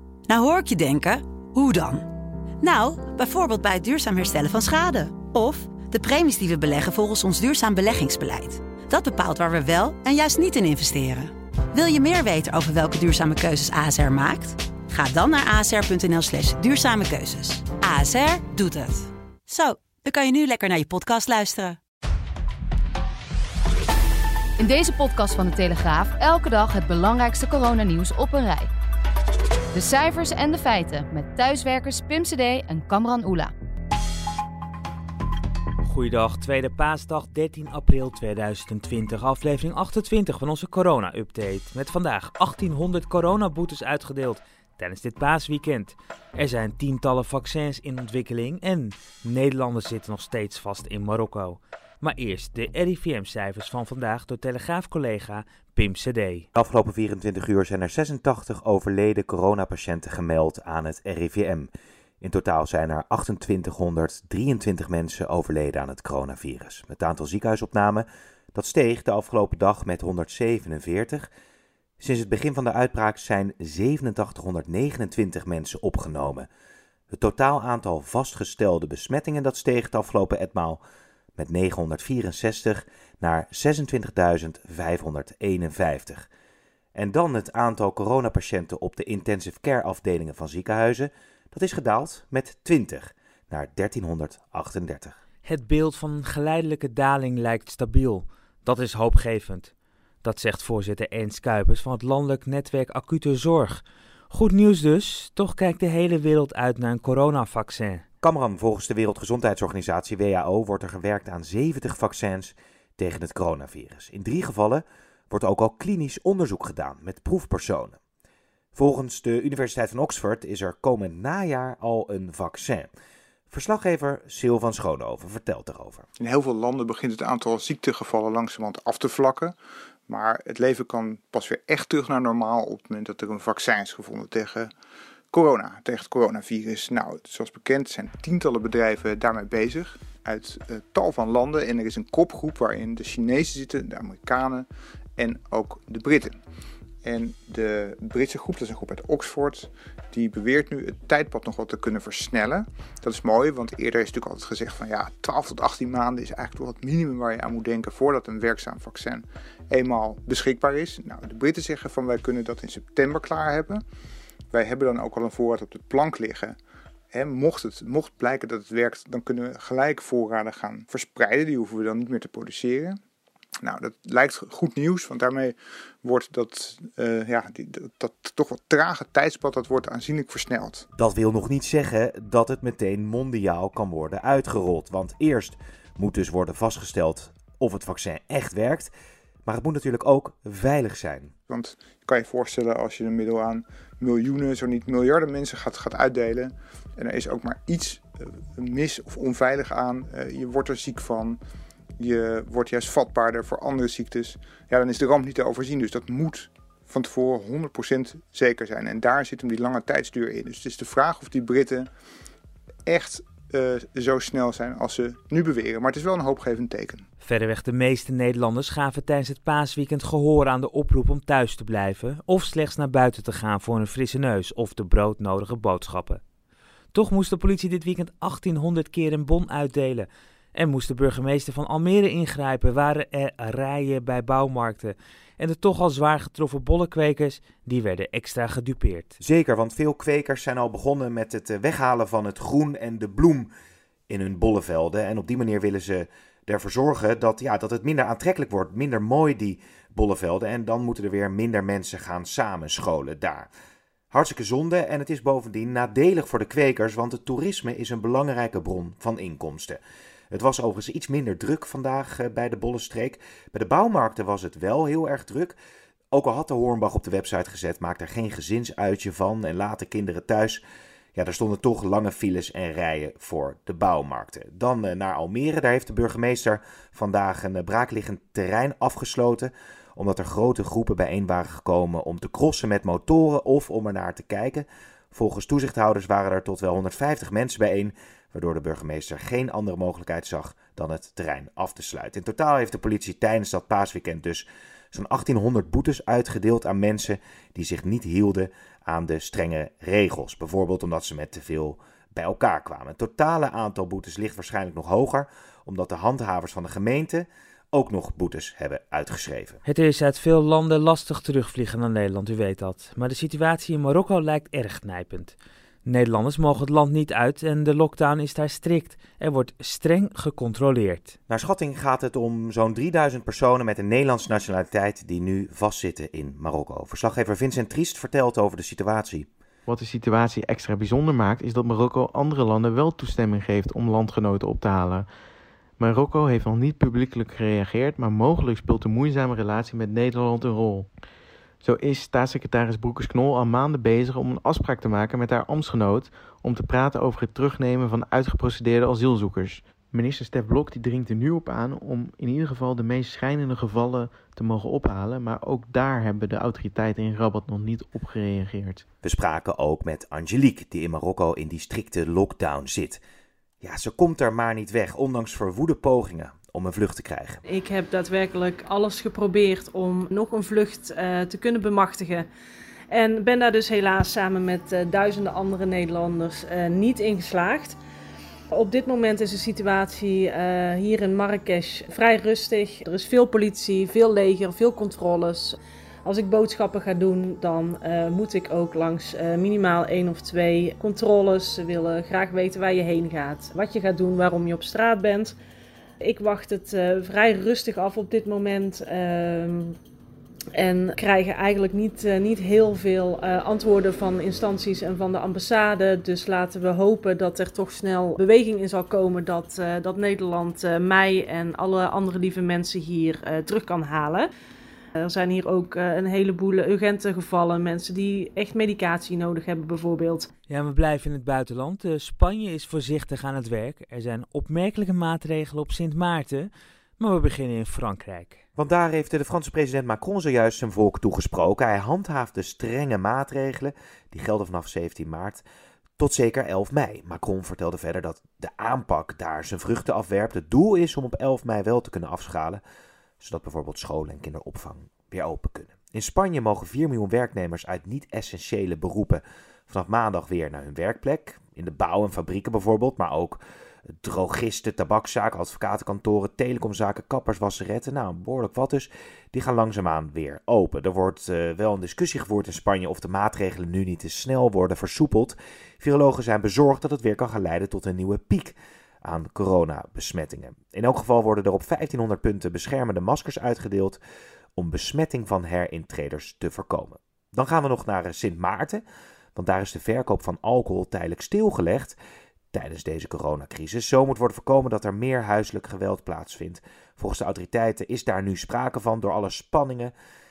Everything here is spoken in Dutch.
Nou hoor ik je denken, hoe dan? Nou, bijvoorbeeld bij het duurzaam herstellen van schade. Of de premies die we beleggen volgens ons duurzaam beleggingsbeleid. Dat bepaalt waar we wel en juist niet in investeren. Wil je meer weten over welke duurzame keuzes ASR maakt? Ga dan naar asr.nl slash duurzame keuzes. ASR doet het. Zo, dan kan je nu lekker naar je podcast luisteren. In deze podcast van de Telegraaf elke dag het belangrijkste coronanieuws op een rij. De cijfers en de feiten met thuiswerkers Pim CD en Kamran Oela. Goeiedag, tweede paasdag 13 april 2020, aflevering 28 van onze corona-update. Met vandaag 1800 coronaboetes uitgedeeld tijdens dit paasweekend. Er zijn tientallen vaccins in ontwikkeling en Nederlanders zitten nog steeds vast in Marokko. Maar eerst de RIVM-cijfers van vandaag door Telegraaf-collega Pim CD. De afgelopen 24 uur zijn er 86 overleden coronapatiënten gemeld aan het RIVM. In totaal zijn er 2823 mensen overleden aan het coronavirus. Het aantal ziekenhuisopnamen dat steeg de afgelopen dag met 147. Sinds het begin van de uitbraak zijn 8729 mensen opgenomen. Het totaal aantal vastgestelde besmettingen dat steeg de afgelopen etmaal met 964 naar 26.551. En dan het aantal coronapatiënten op de intensive care afdelingen van ziekenhuizen. Dat is gedaald met 20 naar 1338. Het beeld van een geleidelijke daling lijkt stabiel. Dat is hoopgevend. Dat zegt voorzitter Ernst Kuipers van het Landelijk Netwerk Acute Zorg. Goed nieuws dus, toch kijkt de hele wereld uit naar een coronavaccin. Volgens de Wereldgezondheidsorganisatie WHO wordt er gewerkt aan 70 vaccins tegen het coronavirus. In drie gevallen wordt ook al klinisch onderzoek gedaan met proefpersonen. Volgens de Universiteit van Oxford is er komend najaar al een vaccin. Verslaggever Sil van Schoonhoven vertelt erover. In heel veel landen begint het aantal ziektegevallen langzamerhand af te vlakken. Maar het leven kan pas weer echt terug naar normaal op het moment dat er een vaccin is gevonden tegen corona, tegen het coronavirus. Nou, zoals bekend zijn tientallen bedrijven daarmee bezig uit uh, tal van landen. En er is een kopgroep waarin de Chinezen zitten, de Amerikanen en ook de Britten. En de Britse groep, dat is een groep uit Oxford, die beweert nu het tijdpad nog wat te kunnen versnellen. Dat is mooi, want eerder is natuurlijk altijd gezegd van ja, 12 tot 18 maanden is eigenlijk wel het minimum waar je aan moet denken voordat een werkzaam vaccin eenmaal beschikbaar is. Nou, de Britten zeggen van wij kunnen dat in september klaar hebben. Wij hebben dan ook al een voorraad op de plank liggen. mocht, het, mocht blijken dat het werkt, dan kunnen we gelijk voorraden gaan verspreiden. Die hoeven we dan niet meer te produceren. Nou, dat lijkt goed nieuws, want daarmee wordt dat, uh, ja, dat, toch wat trage tijdspad dat wordt aanzienlijk versneld. Dat wil nog niet zeggen dat het meteen mondiaal kan worden uitgerold. Want eerst moet dus worden vastgesteld of het vaccin echt werkt. Maar het moet natuurlijk ook veilig zijn. Want je kan je voorstellen als je een middel aan miljoenen, zo niet miljarden mensen gaat, gaat uitdelen. En er is ook maar iets uh, mis of onveilig aan. Uh, je wordt er ziek van je wordt juist vatbaarder voor andere ziektes. Ja, dan is de ramp niet te overzien. Dus dat moet van tevoren 100% zeker zijn. En daar zit hem die lange tijdsduur in. Dus het is de vraag of die Britten echt uh, zo snel zijn als ze nu beweren. Maar het is wel een hoopgevend teken. Verderweg de meeste Nederlanders gaven tijdens het paasweekend gehoor aan de oproep om thuis te blijven of slechts naar buiten te gaan voor een frisse neus of de broodnodige boodschappen. Toch moest de politie dit weekend 1800 keer een bon uitdelen en moest de burgemeester van Almere ingrijpen, waren er rijen bij bouwmarkten. En de toch al zwaar getroffen bollenkwekers, die werden extra gedupeerd. Zeker, want veel kwekers zijn al begonnen met het eh, weghalen van het groen en de bloem in hun bollenvelden. En op die manier willen ze ervoor zorgen dat, ja, dat het minder aantrekkelijk wordt, minder mooi die bollenvelden. En dan moeten er weer minder mensen gaan samenscholen daar. Hartstikke zonde en het is bovendien nadelig voor de kwekers, want het toerisme is een belangrijke bron van inkomsten. Het was overigens iets minder druk vandaag eh, bij de Bollenstreek. Bij de bouwmarkten was het wel heel erg druk. Ook al had de Hornbach op de website gezet, maak er geen gezinsuitje van en laat de kinderen thuis. Ja, er stonden toch lange files en rijen voor de bouwmarkten. Dan eh, naar Almere, daar heeft de burgemeester vandaag een eh, braakliggend terrein afgesloten omdat er grote groepen bijeen waren gekomen om te crossen met motoren of om er naar te kijken. Volgens toezichthouders waren er tot wel 150 mensen bijeen, waardoor de burgemeester geen andere mogelijkheid zag dan het terrein af te sluiten. In totaal heeft de politie tijdens dat paasweekend dus zo'n 1800 boetes uitgedeeld aan mensen die zich niet hielden aan de strenge regels. Bijvoorbeeld omdat ze met te veel bij elkaar kwamen. Het totale aantal boetes ligt waarschijnlijk nog hoger, omdat de handhavers van de gemeente ook nog boetes hebben uitgeschreven. Het is uit veel landen lastig terugvliegen naar Nederland, u weet dat. Maar de situatie in Marokko lijkt erg nijpend. Nederlanders mogen het land niet uit en de lockdown is daar strikt. Er wordt streng gecontroleerd. Naar schatting gaat het om zo'n 3000 personen met een Nederlandse nationaliteit die nu vastzitten in Marokko. Verslaggever Vincent Triest vertelt over de situatie. Wat de situatie extra bijzonder maakt, is dat Marokko andere landen wel toestemming geeft om landgenoten op te halen. Marokko heeft nog niet publiekelijk gereageerd, maar mogelijk speelt de moeizame relatie met Nederland een rol. Zo is staatssecretaris Broekers-Knol al maanden bezig om een afspraak te maken met haar ambtsgenoot om te praten over het terugnemen van uitgeprocedeerde asielzoekers. Minister Stef Blok die dringt er nu op aan om in ieder geval de meest schijnende gevallen te mogen ophalen, maar ook daar hebben de autoriteiten in Rabat nog niet op gereageerd. We spraken ook met Angelique, die in Marokko in die strikte lockdown zit. Ja, ze komt er maar niet weg, ondanks verwoede pogingen om een vlucht te krijgen. Ik heb daadwerkelijk alles geprobeerd om nog een vlucht uh, te kunnen bemachtigen. En ben daar dus helaas samen met uh, duizenden andere Nederlanders uh, niet in geslaagd. Op dit moment is de situatie hier in Marrakesh vrij rustig. Er is veel politie, veel leger, veel controles. Als ik boodschappen ga doen, dan uh, moet ik ook langs uh, minimaal één of twee controles. Ze willen graag weten waar je heen gaat, wat je gaat doen, waarom je op straat bent. Ik wacht het uh, vrij rustig af op dit moment. Ehm, en krijgen eigenlijk niet, niet heel veel antwoorden van instanties en van de ambassade. Dus laten we hopen dat er toch snel beweging in zal komen. Dat, dat Nederland mij en alle andere lieve mensen hier terug kan halen. Er zijn hier ook uh, een heleboel urgente gevallen. Mensen die echt medicatie nodig hebben, bijvoorbeeld. Ja, we blijven in het buitenland. Uh, Spanje is voorzichtig aan het werk. Er zijn opmerkelijke maatregelen op Sint Maarten. Maar we beginnen in Frankrijk. Want daar heeft de Franse president Macron zojuist zijn volk toegesproken. Hij handhaaft de strenge maatregelen. Die gelden vanaf 17 maart tot zeker 11 mei. Macron vertelde verder dat de aanpak daar zijn vruchten afwerpt. Het doel is om op 11 mei wel te kunnen afschalen zodat bijvoorbeeld scholen en kinderopvang weer open kunnen. In Spanje mogen 4 miljoen werknemers uit niet-essentiële beroepen vanaf maandag weer naar hun werkplek. In de bouw en fabrieken bijvoorbeeld, maar ook drogisten, tabakzaken, advocatenkantoren, telecomzaken, kappers, wasseretten. Nou, behoorlijk wat dus. Die gaan langzaamaan weer open. Er wordt uh, wel een discussie gevoerd in Spanje of de maatregelen nu niet te snel worden versoepeld. Virologen zijn bezorgd dat het weer kan gaan leiden tot een nieuwe piek aan coronabesmettingen. In elk geval worden er op 1500 punten beschermende maskers uitgedeeld om besmetting van herintreders te voorkomen. Dan gaan we nog naar eh, Sint Maarten, want daar is de verkoop van alcohol tijdelijk stilgelegd tijdens deze coronacrisis. Zo moet worden voorkomen dat er meer huiselijk geweld plaatsvindt. Volgens de autoriteiten is daar nu sprake van door alle spanningen